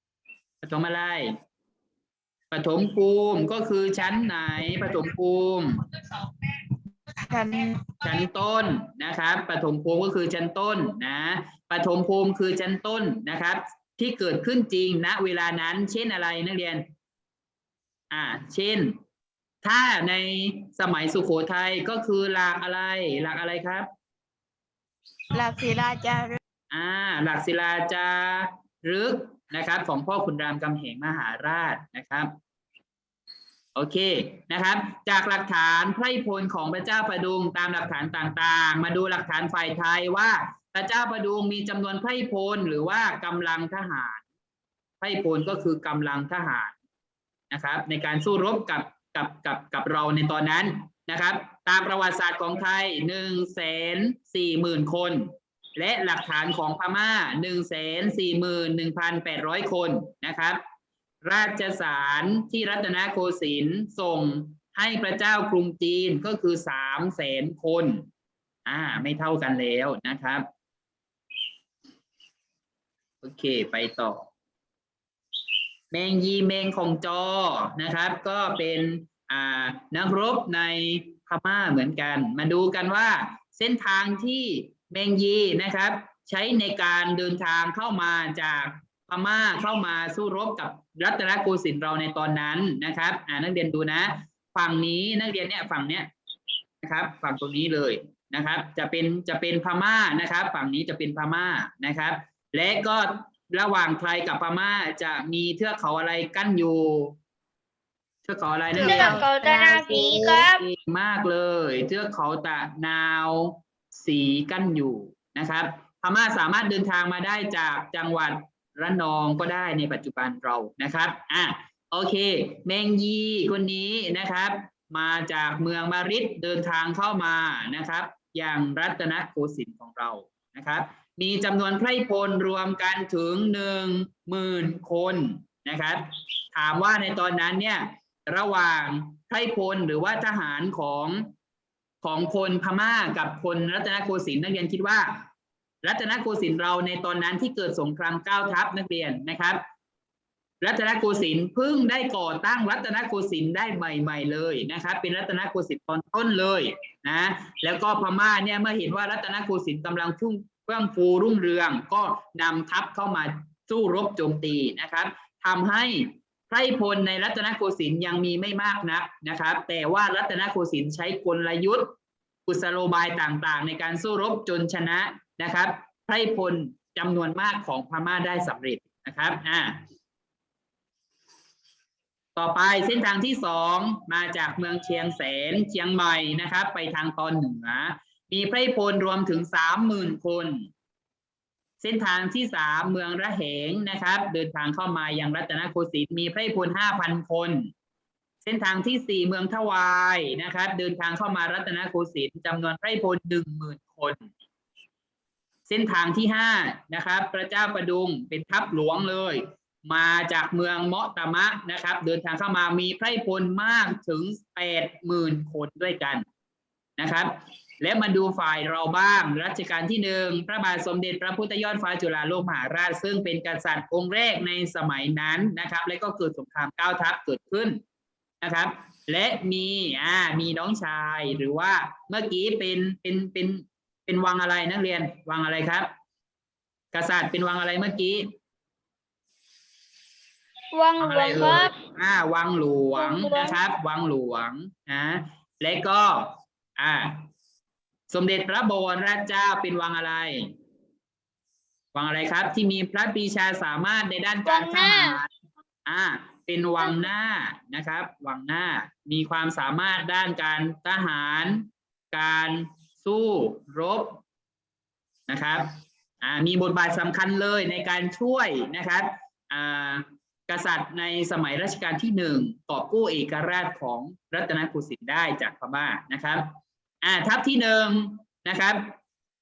ปฐมอะไรปฐมภูมิก็คือชั้นไหนปฐมภูมิชั้นชั้นต้นนะครับปฐมภูมิก็คือชั้นต้นนะปฐมภูมิคือชั้นต้นนะครับ ที่เกิดขึ้นจริงณเวลานั้น เช่นอะไรนักเรียน อ่า เช่น ถ้าในสมัยสุโขทัยก็คือหลักอะไร หลักอะไรครับ หลักศิลาจารึกอ่า หลักศิลาจารึกนะครับ ของพ่อขุนรามคำแหงมหาราชนะครับโอเคนะครับ จากหลักฐานไพร่พลของพระเจ้าประดุงตามหลักฐานต่างๆ มาดูหลักฐานฝ่ายไทยว่าพระเจ้าประดุงมีจำนวนไพร่พลหรือว่ากำลังทหารไพร่พลก็คือกำลังทหารนะครับ ในการสู้รบกับ กับกับกับเราในตอนนั้นนะครับ ตามประวัติศาสตร์ของไทยหนึ่งแสนสี่หมื่นคน และหลักฐานของพม่าหนึ่งแสนสี่หมื่นหนึ่งพันแปดร้อยคนนะครับ ราชสารที่รัตนโกสินทร์ส่งให้พระเจ้ากรุงจีนก็คือสามแสนคน อ่า ไม่เท่ากันแล้วนะครับ โอเค ไปต่อ แมงยีแมงของจอนะครับ ก็เป็นนักรบในพม่าเหมือนกัน มาดูกันว่าเส้นทางที่แมงยีนะครับ ใช้ในการเดินทางเข้ามาจากพม่าเข้ามาสู้รบกับรัตนโกสินทร์เราในตอนนั้นนะครับอ่านักเรียนดูนะ ฝั่งนี้นักเรียนเนี่ยฝั่งเนี้ยนะครับ ฝั่งตรงนี้เลยนะครับ จะเป็นจะเป็นพม่านะครับ ฝั่งนี้จะเป็นพม่านะครับ และก็ ระหว่างไทยกับพม่าจะมีเทือกเขาอะไรกั้นอยู่ เทือกเขาอะไรนักเนื่เรียอนงเขาตะนาสีครับเก่งมากเลย เทือกเขาตะนาวสีกั้นอยู่นะครับพม่าสามารถเดินทางมาได้จากจังหวัดระนองก็ได้ในปัจจุบันเรานะครับอะโอเค แมงยีคนนี้นะครับ มาจากเมืองมาริดเดินทางเข้ามานะครับ อย่างรัตนโกสินทร์ของเรานะครับ มีจำนวนไพร่พลรวมกันถึงหนึ่งหมื่นคนนะครับ ถามว่าในตอนนั้นเนี่ยระหว่างไพร่พลหรือว่าทหารของของคนพม่ากับคนรัตนโกสินทร์นักเรียนคิดว่า รัตนโกสินทร์เราในตอนนั้นที่เกิดสงครามเก้าทัพนักเรียนนะครับ รัตนโกสินทร์เพิ่งได้ก่อตั้งรัตนโกสินทร์ได้ใหม่ ๆ เลยนะครับ เป็นรัตนโกสินทร์ตอนต้นเลยนะแล้วก็พม่าเนี่ยเมื่อเห็นว่ารัตนโกสินทร์กำลังพุ่ง เฟื่องฟูรุ่งเรืองก็นำทัพเข้ามาสู้รบโจมตีนะครับทำให้ไพรพลในรัตนโกสินทร์ยังมีไม่มากนักนะครับ แต่ว่ารัตนโกสินทร์ใช้กลยุทธ์กุศโลบายต่างๆ ในการสู้รบจนชนะนะครับ ไพรพลจำนวนมากของพม่าได้สำเร็จนะครับอ่าต่อไปเส้นทางที่สองมาจากเมืองเชียงแสนเชียงใหม่นะครับ ไปทางตอนเหนือ มีไพรพลรวมถึงสามหมื่นคน เส้นทางที่สามเมืองระเหงนะครับ เดินทางเข้ามายังรัตนโกสินทร์มีไพรพลห้าพันคน เส้นทางที่สี่เมืองทวายนะครับ เดินทางเข้ามารัตนโกสินทร์จำนวนไพรพลหนึ่งหมื่นคน เส้นทางที่ห้านะครับ พระเจ้าประดุงเป็นทัพหลวงเลย มาจากเมืองเมาะตามะนะครับ เดินทางเข้ามามีไพรพลมากถึงแปดหมื่นคนด้วยกันนะครับ และมาดูฝ่ายเราบ้าง รัชกาลที่หนึ่งพระบาทสมเด็จพระพุทธยอดฟ้าจุฬาโลกมหาราช ซึ่งเป็นกษัตริย์องค์แรกในสมัยนั้นนะครับ และก็เกิดสงครามเก้าทัพเกิดขึ้นนะครับ และมีอ่ามีน้องชายหรือว่าเมื่อกี้เป็นเป็นเป็นเป็นวังอะไรนักเรียนวังอะไรครับ กษัตริย์เป็นวังอะไรเมื่อกี้วังวังหลอะไรวงคเอ่รัยบอ่าวังหลวงวังหลวงนะครับ วังหลวงนะและก็อ่า สมเด็จพระบวรราชเจ้าเป็นวังอะไร วังอะไรครับ ที่มีพระปรีชาสามารถในด้านการทหารอ่า เป็นวังหน้านะครับ วังหน้ามีความสามารถด้านการทหาร การสู้รบนะครับอ่ามีบทบาทสำคัญเลยในการช่วยนะครับอ่ากษัตริย์ในสมัยรัชกาลที่หนึ่งกอบกู้เอกราชของรัตนโกสินทร์ได้จากพม่านะครับ อ่าทัพที่หนึ่งนะครับ